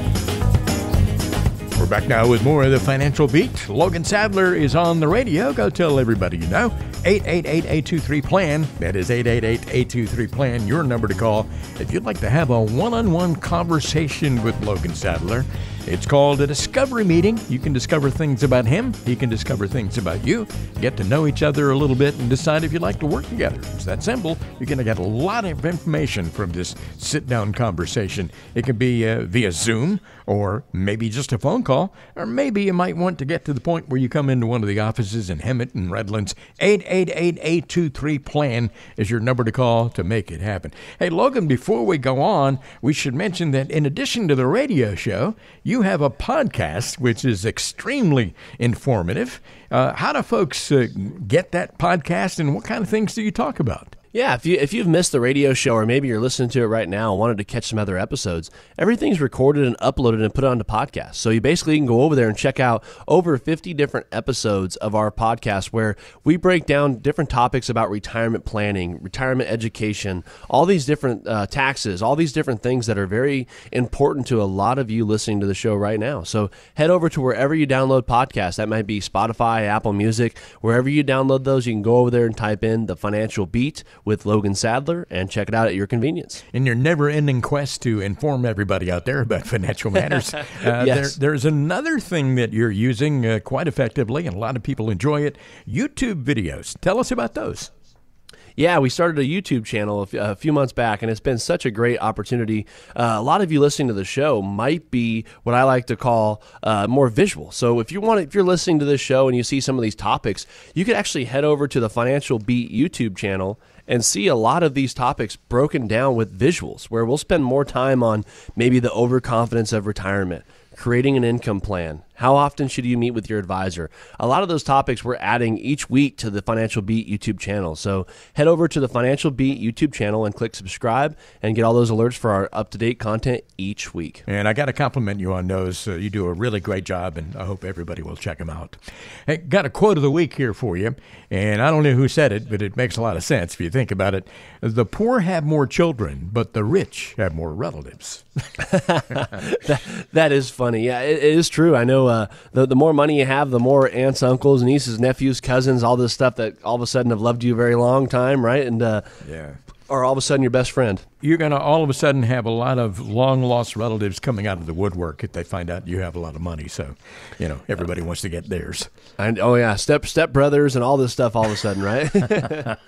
We're back now with more of the Financial Beat. Logan Sadler is on the radio. Go tell everybody you know. 888-823-PLAN. That is 888-823-PLAN, your number to call if you'd like to have a one-on-one conversation with Logan Sadler. It's called a discovery meeting. You can discover things about him, he can discover things about you, get to know each other a little bit, and decide if you'd like to work together. It's that simple. You're going to get a lot of information from this sit down conversation. It can be uh, via Zoom, or maybe just a phone call, or maybe you might want to get to the point where you come into one of the offices in Hemet and Redlands. 888 823 PLAN is your number to call to make it happen. Hey, Logan, before we go on, we should mention that in addition to the radio show, you you have a podcast which is extremely informative. Uh, how do folks uh, get that podcast and what kind of things do you talk about? Yeah, if you if you've missed the radio show or maybe you're listening to it right now and wanted to catch some other episodes, everything's recorded and uploaded and put onto podcast. So you basically can go over there and check out over 50 different episodes of our podcast where we break down different topics about retirement planning, retirement education, all these different uh, taxes, all these different things that are very important to a lot of you listening to the show right now. So head over to wherever you download podcasts. That might be Spotify, Apple Music, wherever you download those, you can go over there and type in the financial beat with Logan Sadler and check it out at your convenience. In your never ending quest to inform everybody out there about financial matters, uh, yes. there, there's another thing that you're using uh, quite effectively, and a lot of people enjoy it YouTube videos. Tell us about those. Yeah, we started a YouTube channel a few months back, and it's been such a great opportunity. Uh, a lot of you listening to the show might be what I like to call uh, more visual. So if you want, if you're listening to this show and you see some of these topics, you could actually head over to the Financial Beat YouTube channel and see a lot of these topics broken down with visuals, where we'll spend more time on maybe the overconfidence of retirement, creating an income plan, how often should you meet with your advisor? A lot of those topics we're adding each week to the Financial Beat YouTube channel. So head over to the Financial Beat YouTube channel and click subscribe and get all those alerts for our up to date content each week. And I got to compliment you on those. Uh, you do a really great job, and I hope everybody will check them out. Hey, got a quote of the week here for you, and I don't know who said it, but it makes a lot of sense if you think about it. The poor have more children, but the rich have more relatives. that, that is funny. Yeah, it, it is true. I know uh, the the more money you have, the more aunts, uncles, nieces, nephews, cousins, all this stuff that all of a sudden have loved you a very long time, right? And uh, yeah, are all of a sudden your best friend. You're going to all of a sudden have a lot of long lost relatives coming out of the woodwork if they find out you have a lot of money. So, you know, everybody wants to get theirs. And oh yeah, step step brothers and all this stuff all of a sudden, right?